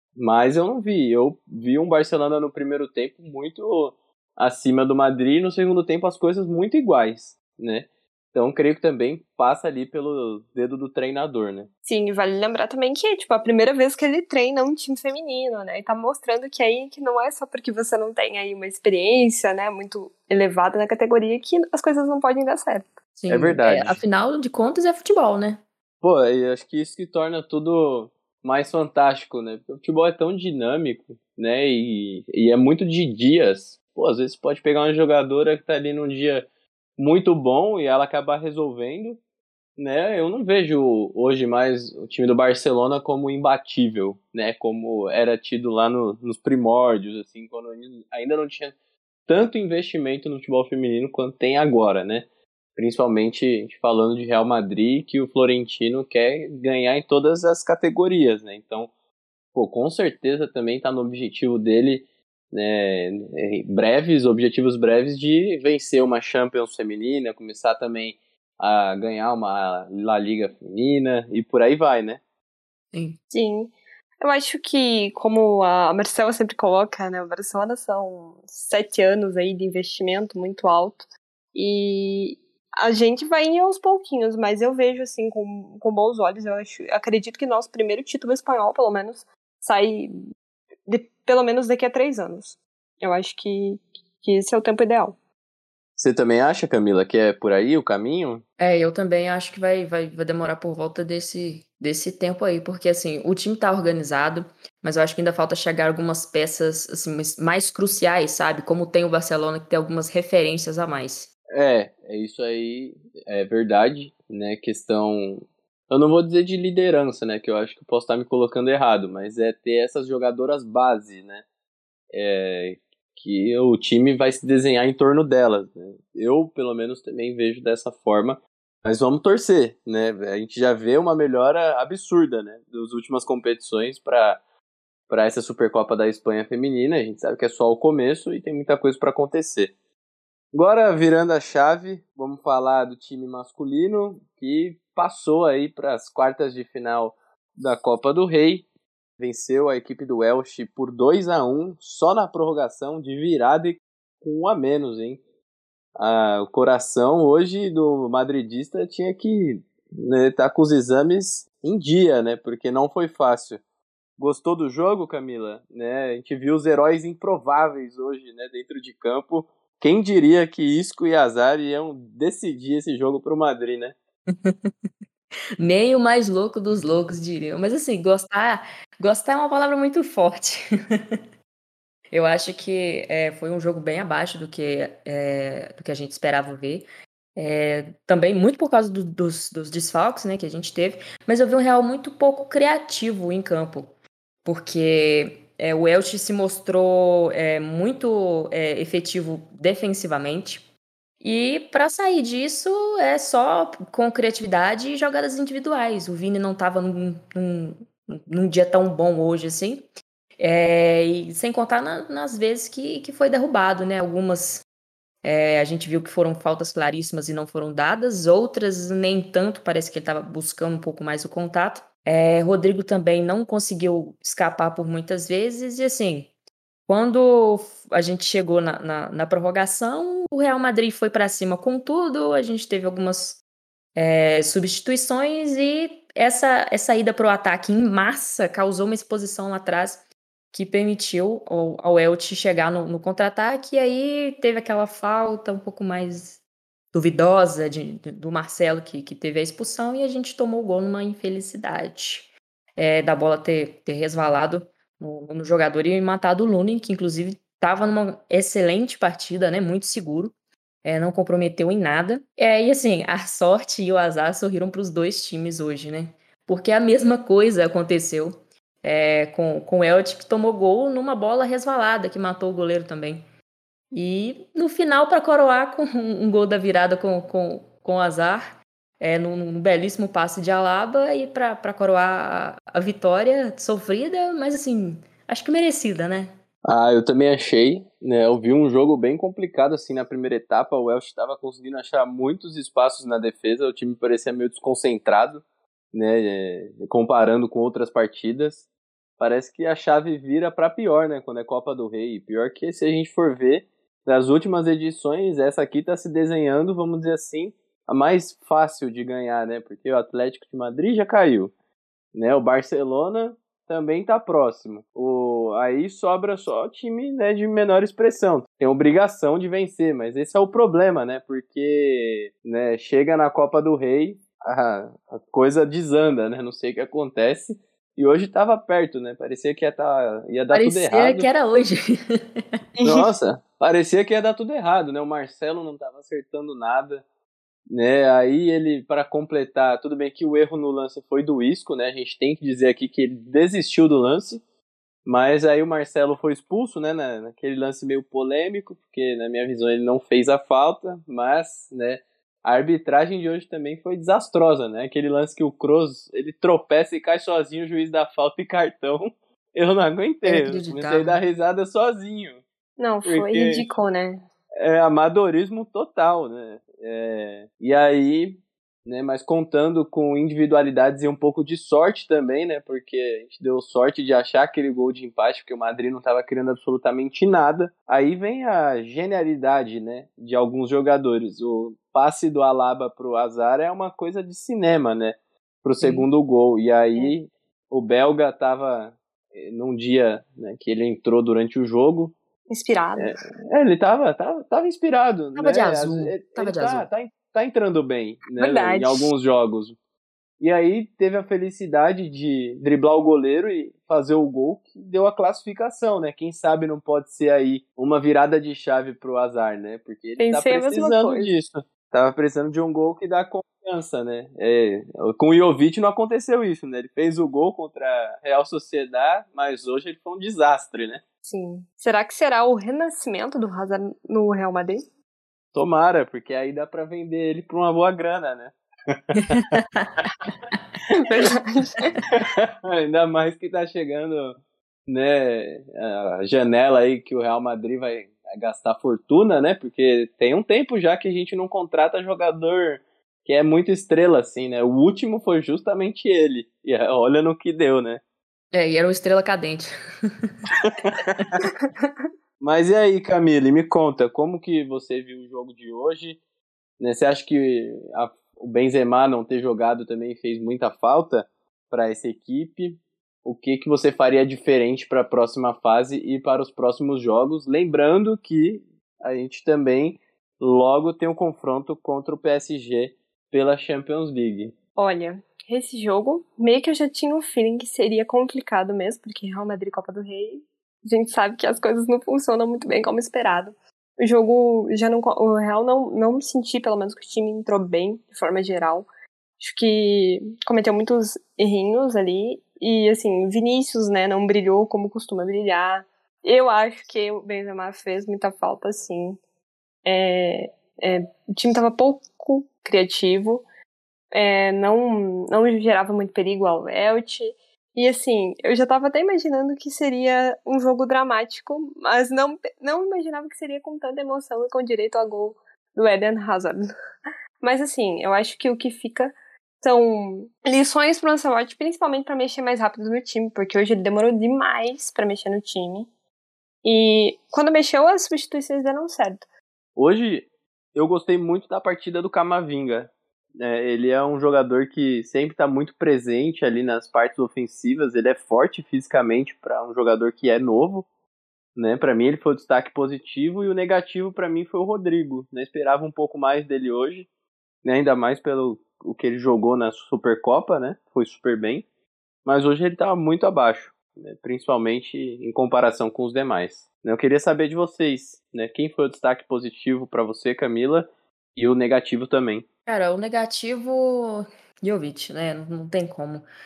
mas eu não vi. Eu vi um Barcelona no primeiro tempo muito acima do Madrid, e no segundo tempo as coisas muito iguais. Né? Então, creio que também passa ali pelo dedo do treinador, né? Sim, vale lembrar também que é tipo a primeira vez que ele treina um time feminino, né? E tá mostrando que aí que não é só porque você não tem aí uma experiência, né, muito elevada na categoria que as coisas não podem dar certo. Sim, é verdade. É, afinal de contas é futebol, né? Pô, eu acho que isso que torna tudo mais fantástico, né? Porque o futebol é tão dinâmico, né? E, e é muito de dias. Pô, às vezes pode pegar uma jogadora que tá ali num dia muito bom e ela acabar resolvendo, né? Eu não vejo hoje mais o time do Barcelona como imbatível, né? Como era tido lá no, nos primórdios, assim, quando ainda não tinha tanto investimento no futebol feminino quanto tem agora, né? Principalmente falando de Real Madrid, que o Florentino quer ganhar em todas as categorias, né? Então, pô, com certeza também está no objetivo dele né, breves, objetivos breves de vencer uma Champions feminina, começar também a ganhar uma La Liga feminina e por aí vai, né? Sim. Sim. Eu acho que, como a Marcela sempre coloca, né, o Barcelona são sete anos aí de investimento muito alto e a gente vai indo aos pouquinhos, mas eu vejo assim com, com bons olhos. Eu acho, acredito que nosso primeiro título espanhol, pelo menos, sai de, pelo menos daqui a três anos. Eu acho que, que esse é o tempo ideal. Você também acha, Camila, que é por aí o caminho? É, eu também acho que vai, vai, vai demorar por volta desse, desse tempo aí, porque assim, o time tá organizado, mas eu acho que ainda falta chegar algumas peças assim, mais cruciais, sabe? Como tem o Barcelona, que tem algumas referências a mais. É, é isso aí, é verdade, né? Questão eu não vou dizer de liderança, né? Que eu acho que eu posso estar me colocando errado, mas é ter essas jogadoras base, né? É, que o time vai se desenhar em torno delas. Né? Eu, pelo menos, também vejo dessa forma. Mas vamos torcer, né? A gente já vê uma melhora absurda, né? Das últimas competições para para essa Supercopa da Espanha feminina. A gente sabe que é só o começo e tem muita coisa para acontecer. Agora, virando a chave, vamos falar do time masculino que passou aí para as quartas de final da Copa do Rei. Venceu a equipe do Welsh por 2 a 1 só na prorrogação de virada e com um a menos, hein? Ah, o coração hoje do madridista tinha que estar né, tá com os exames em dia, né? Porque não foi fácil. Gostou do jogo, Camila? Né? A gente viu os heróis improváveis hoje, né, dentro de campo quem diria que Isco e Azar iam decidir esse jogo pro Madrid, né? Nem o mais louco dos loucos diriam. Mas assim, gostar, gostar é uma palavra muito forte. Eu acho que é, foi um jogo bem abaixo do que, é, do que a gente esperava ver. É, também muito por causa do, dos, dos desfalques né, que a gente teve. Mas eu vi um Real muito pouco criativo em campo. Porque é, o Elche se mostrou é, muito é, efetivo defensivamente. E para sair disso é só com criatividade e jogadas individuais. O Vini não estava num, num, num, dia tão bom hoje assim. É, e sem contar na, nas vezes que, que foi derrubado, né? Algumas é, a gente viu que foram faltas claríssimas e não foram dadas, outras nem tanto, parece que ele estava buscando um pouco mais o contato. É, Rodrigo também não conseguiu escapar por muitas vezes, e assim, quando a gente chegou na, na, na prorrogação, o Real Madrid foi para cima com tudo, a gente teve algumas é, substituições e essa, essa ida para o ataque em massa causou uma exposição lá atrás que permitiu ao, ao chegar no, no contra-ataque, e aí teve aquela falta um pouco mais duvidosa de, do Marcelo, que, que teve a expulsão, e a gente tomou o gol numa infelicidade. É, da bola ter, ter resvalado no, jogador e matado o Lunin, que inclusive estava numa excelente partida, né, muito seguro. é, não comprometeu em nada. É, e assim, a sorte e o azar sorriram para os dois times hoje, né? Porque a mesma coisa aconteceu é, com, com o Eltic, que tomou gol numa bola resvalada, que matou o goleiro também. E no final, para coroar com um, gol da virada com, com, com azar, é, num, num belíssimo passe de Alaba, e para coroar a, a vitória sofrida, mas assim, acho que merecida, né? Ah, eu também achei, né? Eu vi um jogo bem complicado assim na primeira etapa. O Welsh estava conseguindo achar muitos espaços na defesa, o time parecia meio desconcentrado, né? É, comparando com outras partidas, parece que a chave vira para pior, né? Quando é Copa do Rei. Pior que se a gente for ver das últimas edições, essa aqui está se desenhando, vamos dizer assim, a mais fácil de ganhar, né? Porque o Atlético de Madrid já caiu, né? O Barcelona também está próximo. O, aí sobra só time né, de menor expressão. Tem obrigação de vencer, mas esse é o problema, né? Porque né, chega na Copa do Rei, a, a coisa desanda, né? Não sei o que acontece. E hoje estava perto, né? Parecia que ia, tá, ia dar parecia tudo errado. Parecia que era hoje. Nossa, parecia que ia dar tudo errado, né? O Marcelo não estava acertando nada né? Aí ele, para completar, tudo bem que o erro no lance foi do Isco, né? A gente tem que dizer aqui que ele desistiu do lance, mas aí o Marcelo foi expulso, né? naquele lance meio polêmico, porque na minha visão ele não fez a falta, mas, né? A arbitragem de hoje também foi desastrosa, né? Aquele lance que o Kroos, ele tropeça e cai sozinho, o juiz dá falta e cartão. Eu não aguentei, eu comecei a dar risada sozinho. Não, foi ridículo, né? É amadorismo total, né? É, e aí, né, mas contando com individualidades e um pouco de sorte também, né? Porque a gente deu sorte de achar aquele gol de empate, porque o Madrid não estava criando absolutamente nada. Aí vem a genialidade, né, de alguns jogadores. O passe do Alaba pro Azar é uma coisa de cinema, né? Pro segundo Sim. gol. E aí o belga estava eh, num dia né, que ele entrou durante o jogo, Inspirado. É, é, ele tava, tava, tava inspirado. Tava né? de azul. Ele, tava de tá, azul. Tá, tá entrando bem né? Verdade. em alguns jogos. E aí teve a felicidade de driblar o goleiro e fazer o gol que deu a classificação, né? Quem sabe não pode ser aí uma virada de chave pro azar, né? Porque ele tá Pensei tá precisando disso. Tava precisando de um gol que dá confiança, né? É, com o Jovic não aconteceu isso, né? Ele fez o gol contra a Real Sociedade, mas hoje ele foi um desastre, né? Sim. Será que será o renascimento do Hazard no Real Madrid? Tomara, porque aí dá para vender ele por uma boa grana, né? Ainda mais que tá chegando, né, a janela aí que o Real Madrid vai gastar fortuna, né? Porque tem um tempo já que a gente não contrata jogador que é muito estrela, assim, né? O último foi justamente ele. E olha no que deu, né? É, e era uma estrela cadente. Mas e aí, Camille, me conta, como que você viu o jogo de hoje? Né, você acha que a, o Benzema não ter jogado também fez muita falta para essa equipe? O que, que você faria diferente para a próxima fase e para os próximos jogos? Lembrando que a gente também logo tem um confronto contra o PSG pela Champions League. Olha, esse jogo, meio que eu já tinha um feeling que seria complicado mesmo, porque Real Madrid Copa do Rei, a gente sabe que as coisas não funcionam muito bem como esperado. O jogo já não. O Real não, não senti, pelo menos, que o time entrou bem, de forma geral. Acho que cometeu muitos errinhos ali. E, assim, Vinícius, né, não brilhou como costuma brilhar. Eu acho que o Benzema fez muita falta, sim. É, é, o time estava pouco criativo é, não, não gerava muito perigo ao Elche. E assim, eu já tava até imaginando que seria um jogo dramático, mas não, não imaginava que seria com tanta emoção e com direito a gol do Eden Hazard. Mas assim, eu acho que o que fica são lições para o Ancelotti, principalmente para mexer mais rápido no time, porque hoje ele demorou demais para mexer no time. E quando mexeu, as substituições deram certo. Hoje eu gostei muito da partida do Camavinga. É, ele é um jogador que sempre está muito presente ali nas partes ofensivas. Ele é forte fisicamente para um jogador que é novo. Né? Para mim, ele foi o destaque positivo e o negativo para mim foi o Rodrigo. Né? Esperava um pouco mais dele hoje, né? ainda mais pelo o que ele jogou na Supercopa, né? Foi super bem. Mas hoje ele estava muito abaixo, né? principalmente em comparação com os demais. Eu queria saber de vocês, né? Quem foi o destaque positivo para você, Camila, e o negativo também? Cara, o negativo, Jovic, né? Não, tem como.